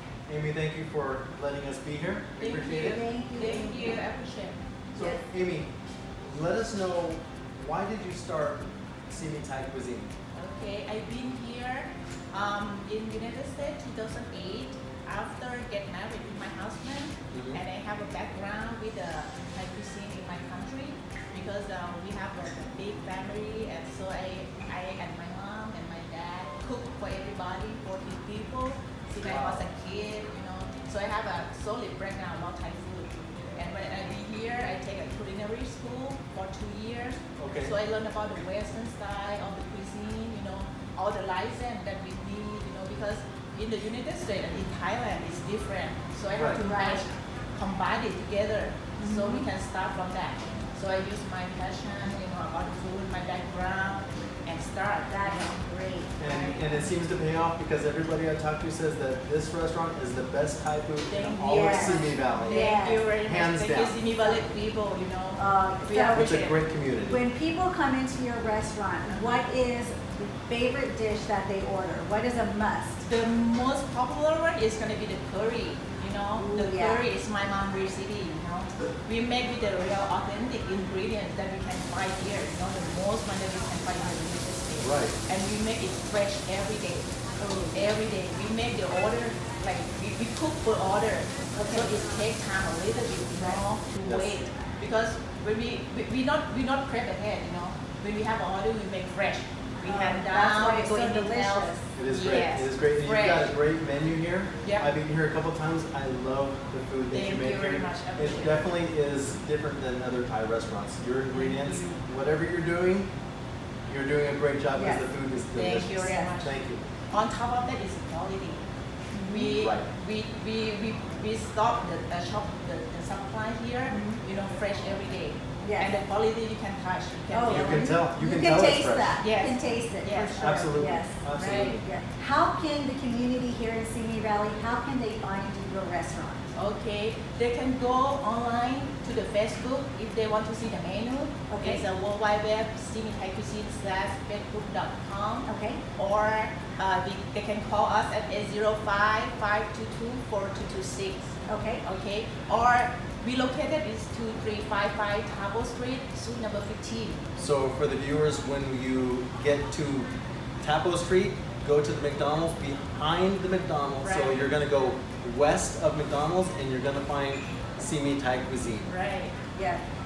Amy, thank you for letting us be here. We Thank appreciate you. it. Thank you. Thank you, I appreciate it. So, Yes. Amy, let us know why did you start Simi Thai Cuisine? Okay, I've been here um, in United States 2008 after get married with my husband Mhm. and I have a background with the Thai because uh, we have like a big family and so I, I and my mom and my dad cook for everybody, 40 people since I was a kid, you know. So I have a solid background about Thai food. And when I be here, I take a culinary school for two years. Okay. So I learned about the Western style of the cuisine, you know, all the license that we need, you know, because in the United States and in Thailand it's different. So I have to Right. match, combine it together so we can start from that. So I use my passion, you know, about food, my background, and start. That you is know. great. And, and it seems to pay off because everybody I talk to says that this restaurant is the best Thai food in Thank all of you. Simi Valley. Yeah. Thank you very much. Hands Thank down. you, Simi Valley people, you know. Uh, We so are- It's a great community. when people come into your restaurant, what is the favorite dish that they order? What is a must? The most popular one is gonna be the curry. You know, Ooh, the yeah. curry is my mom recipe. You know, we make with the real authentic ingredients that we can find here. You know, the most one that we can find in the United States. Right. And we make it fresh every day. Every day we make the order like we, we cook for order. So it take time a little bit, you know, to Yes. wait because when we we, we not we not prep ahead. You know, when we have an order, we make fresh. We Oh, hand that's why it's go so delicious. It is great. Yes, It is great. You've got a great menu here. Yeah. I've been here a couple times. I love the food that you Thank make you very here. much. It appreciate definitely is different than other Thai restaurants. Your ingredients, you. whatever you're doing, you're doing a great job because Yes. the food is delicious. Thank you very much. Thank you. On top of that is quality. We Right. we we we, we stock the, the shop the, the supply here, Mhm. you know, fresh every day. Yes. And the quality you can touch, you can Oh, feel You can tell. You, can, tell taste it's fresh. that. Yes. You can taste it Yes. for sure. Absolutely. Yes. Absolutely. Right. Yeah. How can the community here in Simi Valley, how can they find your restaurant? Okay, they can go online to the Facebook if they want to see the menu. Okay. It's a World Wide Web cuisine slash facebook.com. Okay. Or uh, they, they can call us at 805 522 4226. Okay. Okay, or we located is 2355 Tapo Street, suite number 15. So for the viewers, when you get to Tapo Street, go to the McDonald's behind the McDonald's. So you're gonna go west of McDonald's and you're gonna find Simi Thai Cuisine. Right. Yeah.